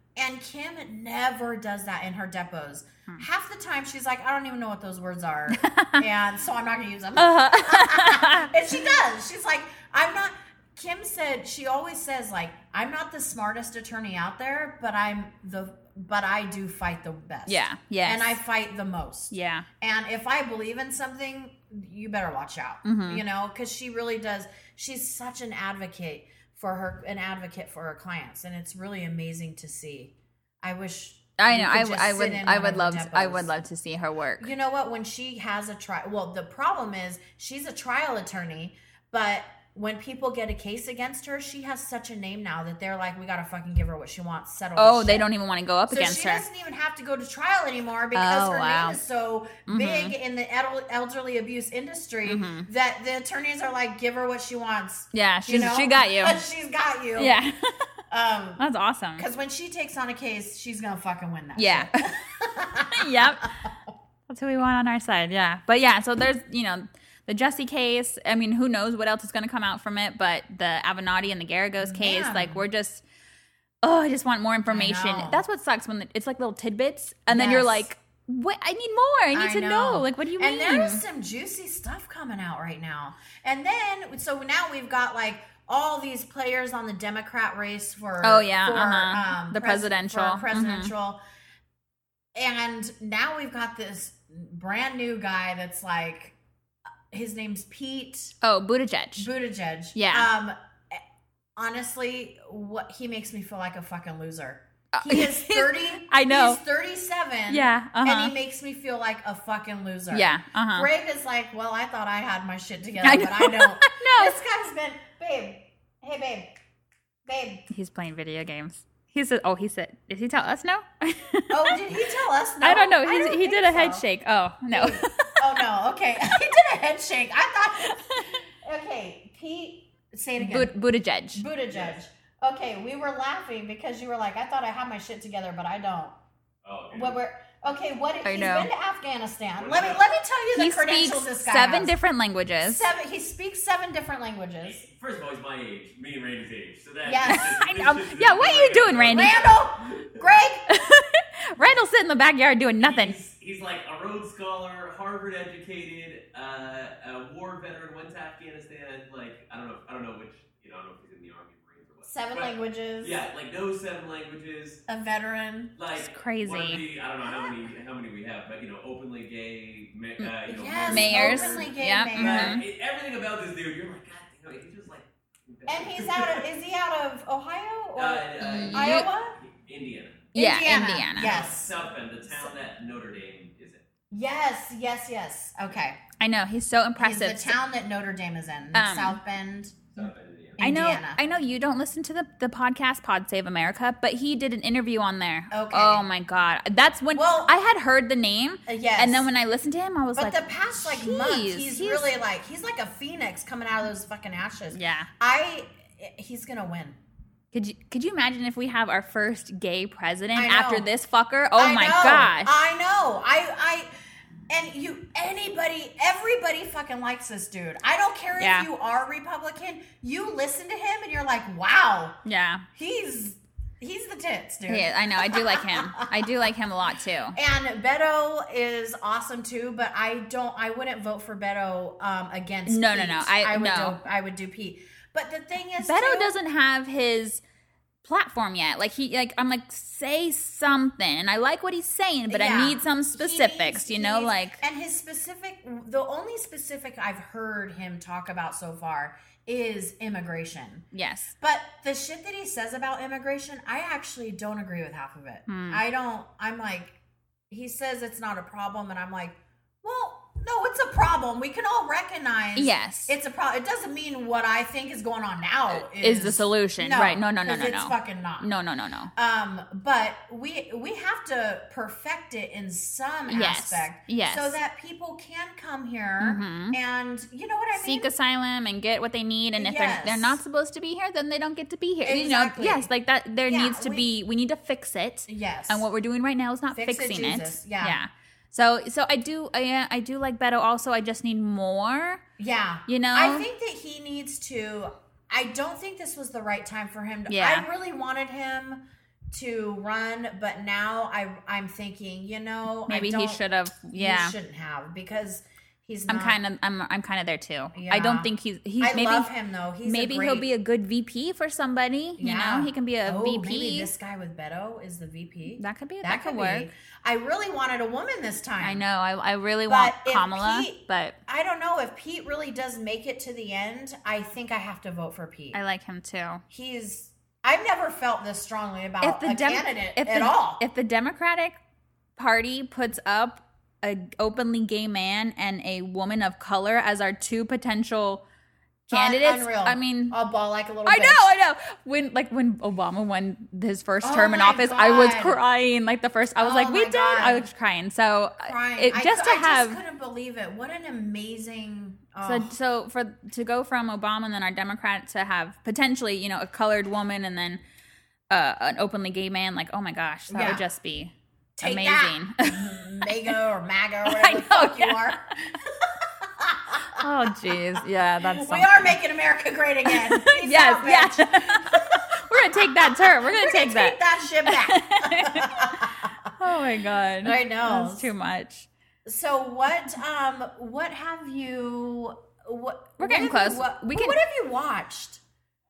And Kim never does that in her depots. Hmm. Half the time she's like, I don't even know what those words are. and so I'm not gonna use them. Uh-huh. and she does. She's like, I'm not. Kim said she always says like, I'm not the smartest attorney out there, but I'm the but I do fight the best. Yeah, yes. And I fight the most. yeah. And if I believe in something, you better watch out. Mhm. You know, because she really does. She's such an advocate for her, an advocate for her clients, and it's really amazing to see. I wish. I you know. could I, w- just I sit would. in I one would of her love. To, I would depots. love to see her work. You know what? When she has a trial, well, the problem is she's a trial attorney, but when people get a case against her, she has such a name now that they're like, we gotta fucking give her what she wants. Settle. this oh, they shit." don't even want to go up So against she her. doesn't even have to go to trial anymore because Oh, her wow. Mm-hmm. name is so big in the edel- elderly abuse industry that the attorneys are like, give her what she wants. Yeah, You she's, know? she got you. she's got you. yeah, Um, that's awesome. because when she takes on a case, she's gonna fucking win that. Yeah. shit. yep. That's who we want on our side. Yeah. But yeah, so there's you know the Jesse case. I mean, who knows what else is going to come out from it? But the Avenatti and the Garagos case, Man. like we're just. Oh, I just want more information. know. That's what sucks when the, it's like little tidbits, and then you're Yes. like, "What? I need more. I need I to know. Like, what do you and mean?" there's some juicy stuff coming out right now. And then, so now we've got like all these players on the Democrat race for Oh, yeah, for, um, uh-huh. The pres- presidential. for presidential. And now we've got this brand new guy that's like, his name's Pete oh, Buttigieg. Buttigieg. Yeah. Um, honestly, what he makes me feel like a fucking loser. He is thirty. Uh, I know. He's thirty-seven. Yeah, And uh-huh. he makes me feel like a fucking loser. yeah. Uh huh. Greg is like, well, I thought I had my shit together, I but I know. don't. I know. This guy's been, babe, hey, babe, babe. He's playing video games. He said, "Oh, he said, did he tell us no?" Oh, did he tell us? No? I don't know. He don't he think did a head so. shake. Oh no. Oh no. Okay, he did a head shake. I thought. Okay, Pete, say it again. Bud- Buttigieg. Buddha judge. Okay, we were laughing because you were like, I thought I had my shit together, but I don't. Oh, dude. What we're okay? What I he's know. been to Afghanistan? Let me let me tell you the He credentials speaks this guy seven has. different languages. Seven. He speaks seven different languages. First of all, he's my age, me and Randy's age. So that Yes. I know. Yeah, what are you doing, Randy? Randall, Greg, Randall sit in the backyard doing nothing. He's, he's like a Rhodes scholar, Harvard educated, uh, a war veteran, went to Afghanistan. Like I don't know, I don't know which, you know, I don't know if he's in the army, marines, or what. seven But, languages. Yeah, like those seven languages. a veteran. Like It's crazy. one of the- I don't know how many how many we have, but you know, openly gay, ma- uh, you know, Mm. Yes, Mayors. openly gay Yeah, mayor. mhm. Like, it- everything about this dude, you're like, God damn it, he's just like. And he's out of is he out of Ohio uh, or uh, you- Iowa? Indiana. Yeah, Indiana. Indiana. Yes. South Bend, the town that Notre Dame is in. Yes, yes, yes. Okay. I know. He's so He's impressive. the town that Notre Dame is in, Um, South Bend. South Bend, Indiana. I know. Indiana. I know you don't listen to the, the podcast Pod Save America, but he did an interview on there. Okay. Oh my god, that's when Well- I had heard the name, Uh, yes. and then when I listened to him, I was But like, the past like month, "Jeez, he's, really like he's like a phoenix coming out of those fucking ashes. yeah." I he's gonna win. Could you could you imagine if we have our first gay president I know. after this fucker? Oh I my know, gosh. I know. I I and you anybody everybody fucking likes this dude. I don't care Yeah. if you are Republican. You listen to him and you're like, wow, yeah. he's he's the tits, dude. Yeah, I know. I do like him. I do like him a lot too. And Beto is awesome too, but I don't. I wouldn't vote for Beto um, against. No, no, Pete. no, I- would no. Do, I would do Pete. But the thing is, Beto too, doesn't have his platform yet. Like he like I'm like say something. And I like what he's saying, but Yeah. I need some specifics, He needs- you he know, needs- like and his specific the only specific I've heard him talk about so far is immigration. yes. But the shit that he says about immigration, I actually don't agree with half of it. Hmm. I don't I'm like he says it's not a problem and I'm like, "Well, no, it's a problem. We can all recognize Yes. It's a problem. It doesn't mean what I think is going on now is, Is the solution. Right. No, no, no, 'cause no, It's no. fucking not. No, no, no, no. Um, but we we have to perfect it in some Yes. aspect, Yes. so that people can come here Mhm. and you know what I Seek mean. asylum and get what they need, and if Yes. they're, they're not supposed to be here, then they don't get to be here. Exactly. You know, yes, like that. There Yeah, needs to we- be. We need to fix it. yes, and what we're doing right now is not Fix it, fixing it. Jesus. Yeah. So so I do I, I do like Beto. Also, I just need more. yeah, You know. I think that he needs to. I don't think this was the right time for him. To, Yeah. I really wanted him to run, but now I I'm thinking, you know, I maybe he don't- should have. he Yeah. shouldn't have because he's. I'm not- kind of I'm I'm kind of there too. I Yeah. don't think he's he's I maybe love him though. He's a maybe he'll great- be a good VP for somebody. Yeah. You know, he can be a oh, VP. Maybe this guy with Beto is the VP. that could be that, That could could work. Be. I really wanted a woman this time. I know. I I really But want if Kamala, he- but I don't know if Pete really does make it to the end. I think I have to vote for Pete. I like him too. He's. I've never felt this strongly about If the a Dem- candidate if at the, all. If the Democratic Party puts up a openly gay man and a woman of color as our two potential Un- candidates, unreal. Oh, I mean, I'll ball like a little. I know, bitch. I know. When like when Obama won his first Oh term in my office, I was God. crying. Like the first, I was Oh like, we my did. I God. was crying. So uh, Crying. it, I just cou- to I have. just couldn't believe it. What an amazing. So, Oh. so for to go from Obama and then our Democrat to have potentially, you know, a colored woman and then uh, an openly gay man, like, oh my gosh, that Yeah. would just be Take amazing. Mago or Mago or whatever the know, fuck you yeah. are. Oh jeez, yeah, that's We something. are making America great again. Peace yes, out, bitch. yeah. We're gonna take that turn. We're gonna We're take gonna that. take that shit back. Oh my god, I know. that's too much. So what um what have you what We're getting what have you close. wa- We can- what have you watched?